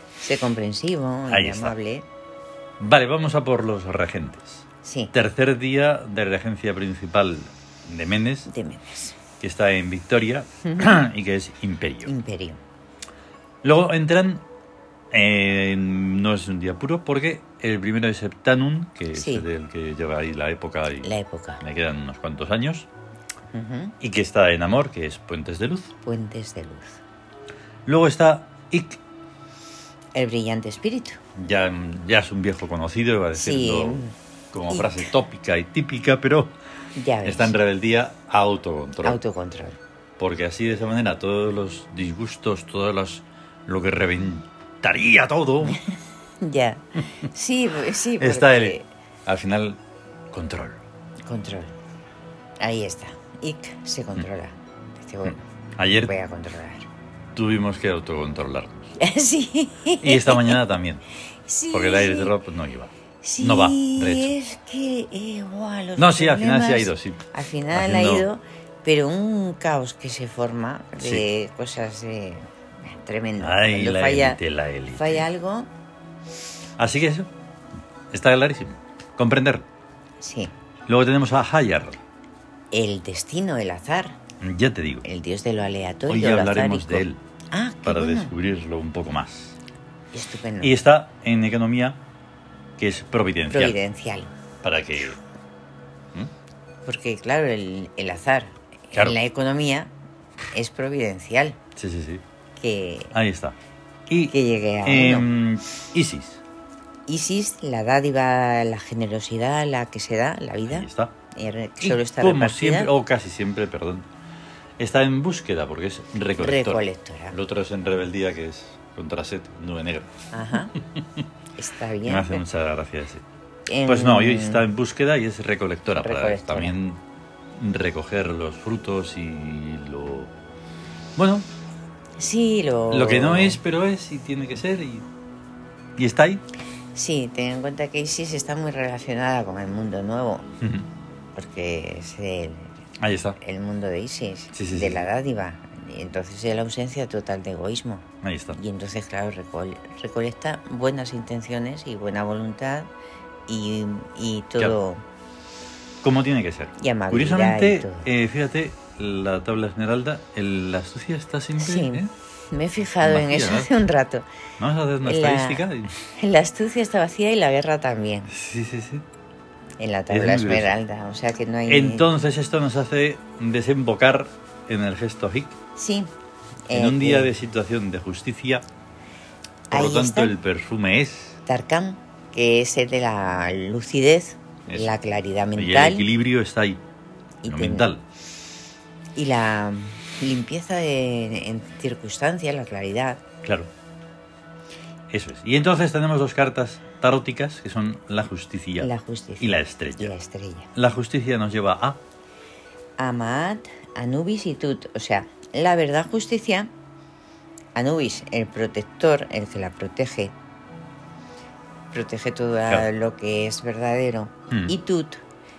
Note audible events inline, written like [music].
sé comprensivo y Ahí está. amable. Vale, vamos a por los regentes. Sí, Tercer día de regencia principal de Menes, de Menes, que está en Victoria [clears throat] y que es Imperio. Imperio. Luego entran, eh, no es un día puro, porque el primero es Septanum, que Sí. es el que lleva ahí la época y La época. me quedan unos cuantos años, Ujú. y que está en Amor, que es Puentes de Luz. Puentes de luz. Luego está Ic, El brillante espíritu. ya, ya es un viejo conocido, iba diciendo como Ic. frase tópica y típica, pero Ya ves. está en rebeldía a autocontrol. Autocontrol. [laughs] Porque así de esa manera todos los disgustos, todas las lo que reventaría todo Ya. Sí, pues, [laughs] está sí. [laughs] porque- él. Al final control. Control. Ahí está. Ic se controla. Dice, bueno, Ayer voy a controlar. [laughs] tuvimos que autocontrolarnos. sí. Y esta mañana también, sí. porque el aire cerrado pues, no iba. Sí, no va, de es que eh, guau, los No, sí, al final sí ha problemas- ido, sí. Al final ha Haciendo- ido, pero un caos que se forma de cosas de... tremendo. Ay, Cuando la falla, élite, la élite. falla algo, Así que eso está clarísimo. Comprender. sí. Luego tenemos a Hayar. El destino, el azar, Ya te digo. el dios de lo aleatorio. Hoy lo hablaremos azárico. de él Ah, qué para bueno. descubrirlo un poco más. Estupendo. Y está en economía, que es providencial. Providencial. Para que. Porque, claro, el, el azar Claro. en la economía es providencial Sí, sí, sí. que, Ahí está. Y que llegue a uno. em, Isis. Isis, la dádiva, la generosidad, la que se da, la vida, Ahí está. eh, Y que solo está como repartida, siempre, oh. o casi siempre, perdón, está en búsqueda porque es recolector. recolectora. El otro es en rebeldía, que es contra Set, nube negra. Ajá. [laughs] Está Me bien. eh. hace mucha gracia ese. En- Pues no, hoy está en búsqueda y es recolectora, para Recolectora. también recoger los frutos y lo. Bueno, Sí, lo... Lo que no es, pero es y tiene que ser y, y está ahí. Sí, ten en cuenta que Isis está muy relacionada con el mundo nuevo, porque es el, Ahí está, el mundo de Isis, Sí, sí, de sí. la dádiva. Y entonces es la ausencia total de egoísmo. ahí está. Y entonces, claro, recol- recolecta buenas intenciones y buena voluntad y, y todo. Como tiene que ser. Y amabilidad y Curiosamente, todo. eh, fíjate, la tabla esmeralda, el- la astucia está siempre. Sí, ¿eh? me he fijado en Vacía, eso ¿no? hace un rato. Vamos a hacer una la- estadística. y- La astucia está vacía y la guerra también, Sí, sí, sí. en la muy tabla curioso. esmeralda. O sea que no hay. Entonces, esto nos hace desembocar en el gesto hic, Sí. en eh, un día que de situación de justicia. Por Ahí lo tanto, está. el perfume es. Tarkan, que es el de la lucidez, Eso. la claridad Y el mental y, equilibrio está ahí. Y no ten- mental. la limpieza de, en circunstancias, la claridad. Claro. Eso es. Y entonces tenemos dos cartas taróticas que son la justicia La justicia. y la Y estrella. la estrella. La justicia nos lleva a Amaat, Anubis y Tut. O sea, la verdad, justicia. Anubis, el protector, el que la protege. Protege todo a- Claro. lo que es verdadero. Mm. Y Tut,